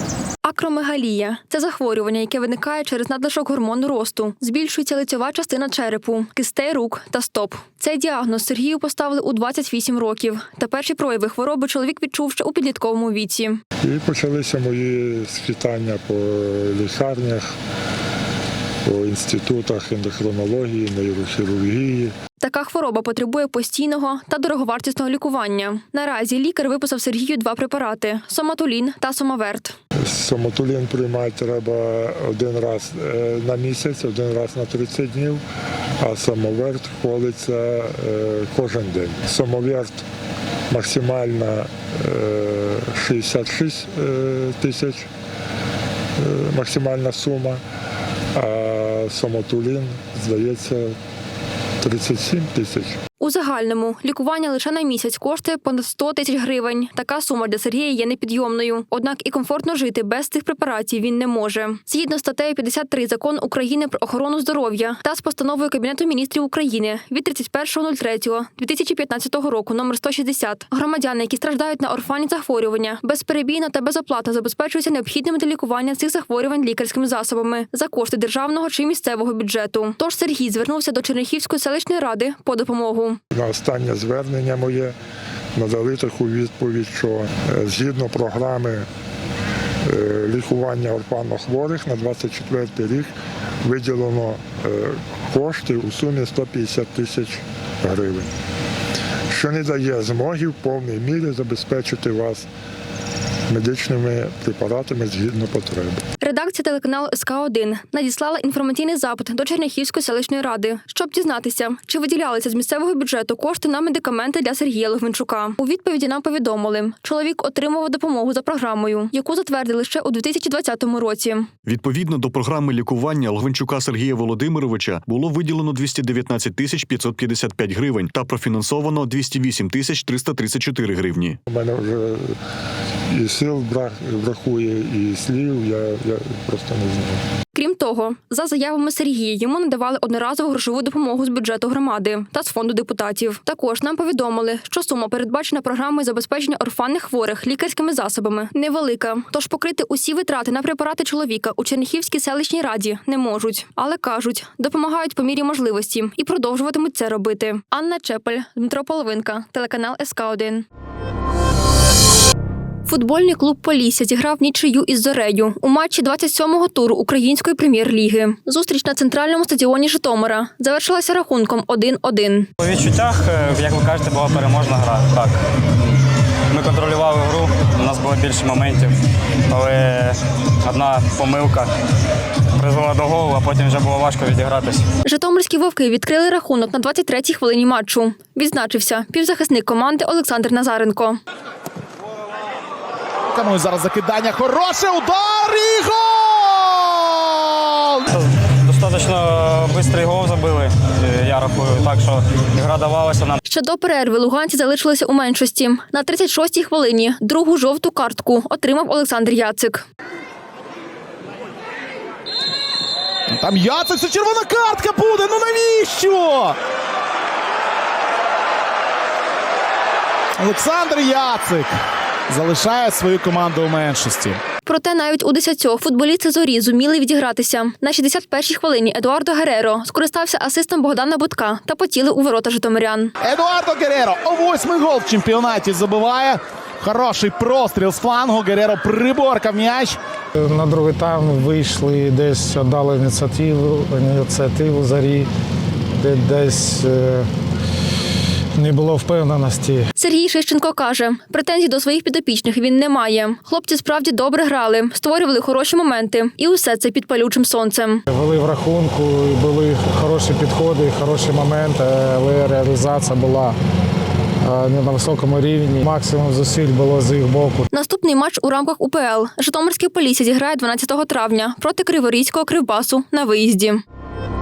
Акромегалія це захворювання, яке виникає через надлишок гормону росту. Збільшується лицьова частина черепу, кистей рук та стоп. Цей діагноз Сергію поставили у 28 років. Та перші прояви хвороби чоловік відчув ще у підлітковому віці. І почалися мої скитання по лікарнях, по інститутах ендокринології, нейрохірургії. Така хвороба потребує постійного та дороговартісного лікування. Наразі лікар виписав Сергію два препарати: соматулін та сомаверт. Сомотулін приймати треба один раз е, на місяць, один раз на 30 днів, а самоверт колиться е, кожен день. Самоверт максимально е, 66 е, тисяч максимальна сума, а самотулін, здається, 37 тисяч. У загальному лікування лише на місяць коштує понад 100 тисяч гривень. Така сума для Сергія є непідйомною. Однак і комфортно жити без цих препаратів він не може. Згідно статтею 53 закону України про охорону здоров'я та з постановою Кабінету міністрів України від 31.03.2015 року номер 160 громадяни, які страждають на орфанні захворювання, безперебійно та безоплатно забезпечуються необхідними для лікування цих захворювань лікарськими засобами за кошти державного чи місцевого бюджету. Тож Сергій звернувся до Черняхівської селищної ради по допомогу. На останнє звернення моє надали таку відповідь, що е, згідно програми е, лікування орфанохворих на 24 рік виділено е, кошти у сумі 150 тисяч гривень. що не дає змоги в повній мірі забезпечити вас медичними препаратами згідно потреби. Редакція телеканалу СК 1 надіслала інформаційний запит до Черняхівської селищної ради, щоб дізнатися, чи виділялися з місцевого бюджету кошти на медикаменти для Сергія Логвинчука. У відповіді нам повідомили, чоловік отримував допомогу за програмою, яку затвердили ще у 2020 році. Відповідно до програми лікування Логвинчука Сергія Володимировича було виділено 219 тисяч 555 гривень та профінансовано 208 тисяч 334 гривні. У мене вже і сил бракує, і слів, я, я просто не знаю. Крім того, за заявами Сергія йому надавали одноразову грошову допомогу з бюджету громади та з фонду депутатів. Також нам повідомили, що сума передбачена програмою забезпечення орфанних хворих лікарськими засобами невелика. Тож покрити усі витрати на препарати чоловіка у Черніхівській селищній раді не можуть, але кажуть, допомагають по мірі можливості і продовжуватимуть це робити. Анна Чепель, Дмитро Половинка, телеканал СК 1 Футбольний клуб Полісся зіграв нічию із Зорею у матчі 27-го туру української прем'єр-ліги. Зустріч на центральному стадіоні Житомира завершилася рахунком 1-1. По відчуттях, е, як ви кажете, була переможна гра. Так. Ми контролювали гру, у нас було більше моментів, але одна помилка призвела до голу, а потім вже було важко відігратися. Житомирські вовки відкрили рахунок на 23-й хвилині матчу. Відзначився півзахисник команди Олександр Назаренко. Камою зараз закидання. Хороше удар і гол! Достатньо швидкий гол забили, е, я рахую. Так що гра давалася нам. Ще до перерви луганці залишилися у меншості. На 36-й хвилині другу жовту картку отримав Олександр Яцик. Там Яцик, це червона картка буде. Ну навіщо? Олександр Яцик залишає свою команду у меншості. Проте навіть у десятьох футболісти зорі зуміли відігратися. На 61-й хвилині Едуардо Гереро скористався асистом Богдана Будка та потіли у ворота житомирян. Едуардо Гереро о восьмий гол в чемпіонаті забиває. Хороший простріл з флангу. Гереро приборкав м'яч. На другий тайм вийшли, десь дали ініціативу, ініціативу зарі, де десь е, не було впевненості. Сергій Шищенко каже, претензій до своїх підопічних він не має. Хлопці справді добре грали, створювали хороші моменти, і усе це під палючим сонцем. Вели в рахунку, були хороші підходи, хороші моменти, але реалізація була е, не на високому рівні. Максимум зусиль було з їх боку. Наступний матч у рамках УПЛ Житомирське Полісся зіграє 12 травня проти Криворізького Кривбасу на виїзді.